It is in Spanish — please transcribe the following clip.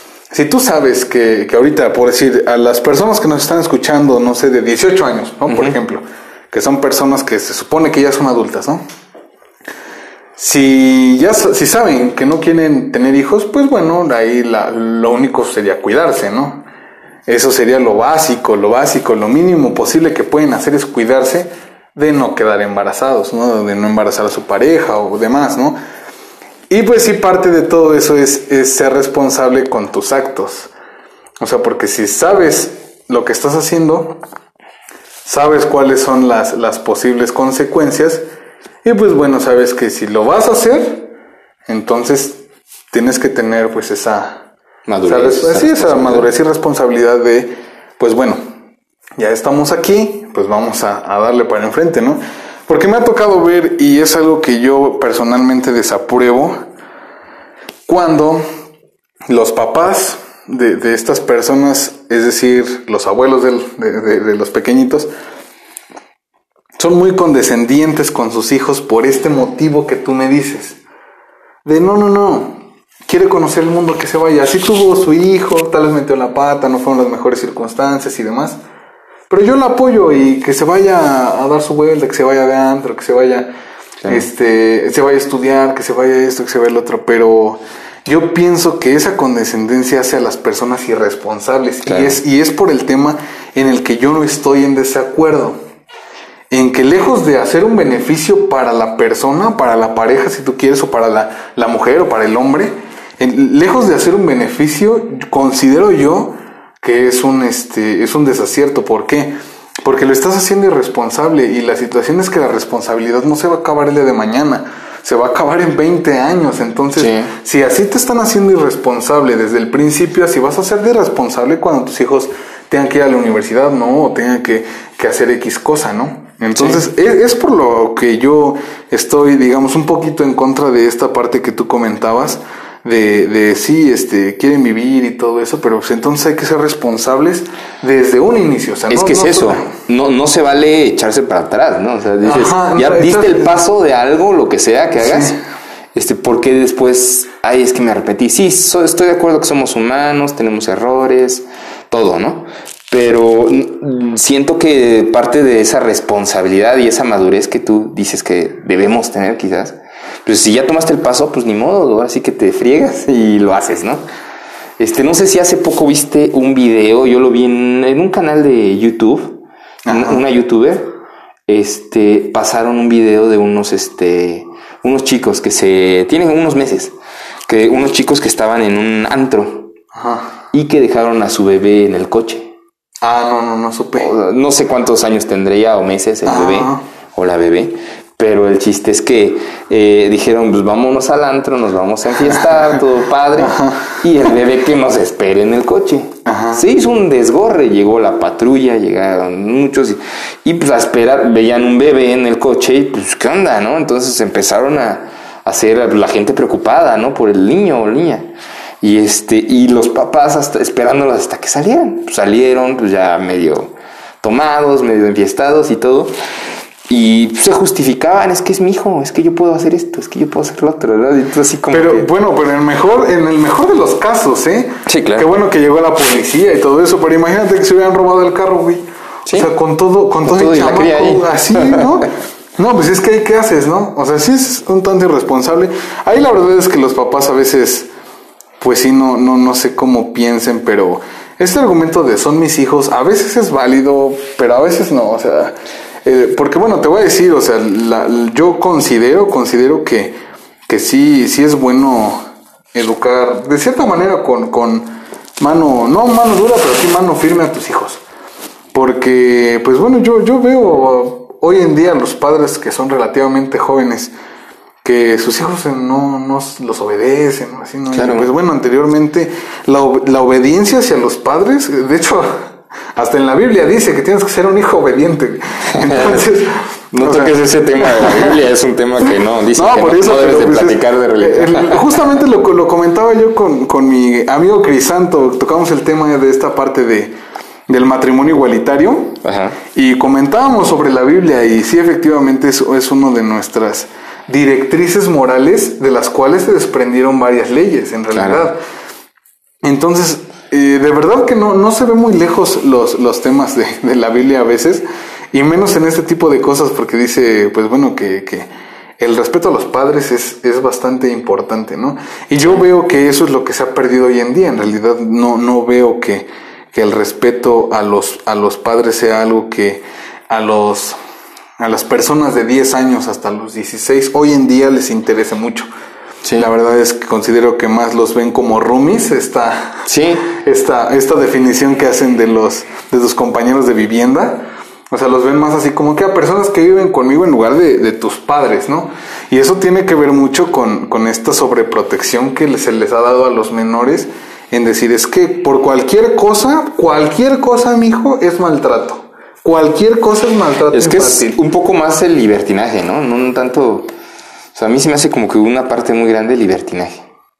si tú sabes que, que ahorita, por decir, a las personas que nos están escuchando, no sé, de 18 años, ¿no? Por ejemplo, que son personas que se supone que ya son adultas, ¿no? Si ya si saben que no quieren tener hijos, pues bueno, ahí lo único sería cuidarse, ¿no? Eso sería lo básico, lo básico, lo mínimo posible que pueden hacer es cuidarse de no quedar embarazados, ¿no? De no embarazar a su pareja o demás, ¿no? Y pues sí, parte de todo eso es, es ser responsable con tus actos. O sea, porque si sabes lo que estás haciendo, sabes cuáles son las, las posibles consecuencias y pues bueno, sabes que si lo vas a hacer, entonces tienes que tener pues esa madurez, esa madurez y responsabilidad de, pues bueno, ya estamos aquí, pues vamos a, darle para enfrente, ¿no? Porque me ha tocado ver, y es algo que yo personalmente desapruebo, cuando los papás de, estas personas, es decir, los abuelos de, los pequeñitos, son muy condescendientes con sus hijos por este motivo que tú me dices. De no, no, no, quiere conocer el mundo que se vaya. Así tuvo su hijo, tal vez metió la pata, no fueron las mejores circunstancias y demás. Pero yo lo apoyo y que se vaya a dar su vuelta, que se vaya de antro, que se vaya, este, se vaya a estudiar, que se vaya esto, que se vaya el otro. Pero yo pienso que esa condescendencia hace a las personas irresponsables y, es, y es por el tema en el que yo no estoy en desacuerdo. En que lejos de hacer un beneficio para la persona, para la pareja si tú quieres, o para la, mujer o para el hombre, lejos de hacer un beneficio, considero yo que es un, este, es un desacierto. ¿Por qué? Porque lo estás haciendo irresponsable y la situación es que la responsabilidad no se va a acabar el día de mañana se va a acabar en 20 años. Entonces, si así te están haciendo irresponsable desde el principio, así vas a ser irresponsable cuando tus hijos tengan que ir a la universidad, ¿no? O tengan que, hacer X cosa, ¿no? Entonces, es, por lo que yo estoy, digamos, un poquito en contra de esta parte que tú comentabas, de, de sí, este, quieren vivir y todo eso, pero pues entonces hay que ser responsables desde un inicio. O sea, es no- que es no eso, no, no se vale echarse para atrás, ¿no? O sea, dices, Ajá, ya diste el paso de algo, lo que sea que hagas, Sí. este, ¿por qué después, ay, es que me arrepentí? Sí, so- estoy de acuerdo que somos humanos, tenemos errores, todo, ¿no? Pero mm, siento que parte de esa responsabilidad y esa madurez que tú dices que debemos tener quizás, pues si ya tomaste el paso, pues ni modo, ahora sí que te friegas y lo haces, ¿no? Este, no sé si hace poco viste un video, yo lo vi en, en un canal de YouTube, una, youtuber, este, pasaron un video de unos, este, unos chicos que se, tienen unos meses, que unos chicos que estaban en un antro Ajá. y que dejaron a su bebé en el coche. Ah, no, no, no supe. O- No sé cuántos años tendría o meses el Ajá. bebé o la bebé. Pero el chiste es que eh, dijeron, pues vámonos al antro, nos vamos a enfiestar, todo padre. Y el bebé que nos espere en el coche. Ajá. Se hizo un desgorre, llegó la patrulla, llegaron muchos y, y, pues a esperar, veían un bebé en el coche y pues qué onda, ¿no? Entonces empezaron a a hacer la gente preocupada, ¿no? Por el niño o niña. Y este, y los papás hasta esperándolos hasta que salieran. Pues salieron, pues ya medio tomados, medio enfiestados y todo. Y se justificaban, es que es mi hijo, es que yo puedo hacer esto, es que yo puedo hacer lo otro, ¿verdad? Y así como Pero que- bueno, pero en el mejor, en el mejor de los casos, ¿eh? Sí, claro. Qué bueno que llegó la policía y todo eso, pero imagínate que se hubieran robado el carro, güey. Sí. O sea, con todo, con, todo, todo el chamaco, así, ¿no? No, pues es que ahí qué haces, ¿no? O sea, sí es un tanto irresponsable. Ahí la verdad es que los papás a veces, pues sí, no, no, no sé cómo piensen, pero este argumento de son mis hijos, a veces es válido, pero a veces no, o sea, eh, porque bueno, te voy a decir, o sea, la- yo considero, considero que, que sí, sí es bueno educar de cierta manera con, con mano, no mano dura, pero sí mano firme a tus hijos. Porque, pues bueno, yo, yo veo hoy en día los padres que son relativamente jóvenes que sus hijos no, no los obedecen, así, ¿no? Claro. Pues bueno, anteriormente la, la obediencia hacia los padres, de hecho, hasta en la Biblia dice que tienes que ser un hijo obediente. Entonces, No o sea, toques ese tema de la Biblia, es un tema que no, dice no, que por no, eso, no debes pero, de pues, platicar de religión. el- justamente lo, lo comentaba yo con, con mi amigo Crisanto, tocamos el tema de esta parte de, del matrimonio igualitario Ajá. y comentábamos sobre la Biblia y sí, efectivamente es, es uno de nuestras directrices morales de las cuales se desprendieron varias leyes en realidad. Claro. Entonces, eh, de verdad que no, no se ve muy lejos los, los temas de, la Biblia a veces, y menos en este tipo de cosas, porque dice, pues bueno, que, que el respeto a los padres es, es bastante importante, ¿no? Y yo veo que eso es lo que se ha perdido hoy en día, en realidad no, no veo que, que el respeto a los, a los padres sea algo que a los a las personas de 10 años hasta los 16 hoy en día les interesa mucho. Sí. La verdad es que considero que más los ven como roomies, esta, Sí, esta, esta definición que hacen de los de tus compañeros de vivienda. O sea, los ven más así como que a personas que viven conmigo en lugar de, de tus padres, ¿no? Y eso tiene que ver mucho con, con esta sobreprotección que se les ha dado a los menores en decir, es que por cualquier cosa, cualquier cosa, mijo, es maltrato. Cualquier cosa es maltrato es que es un poco más el libertinaje, ¿no? No un tanto... O sea, a mí se me hace como que una parte muy grande de libertinaje.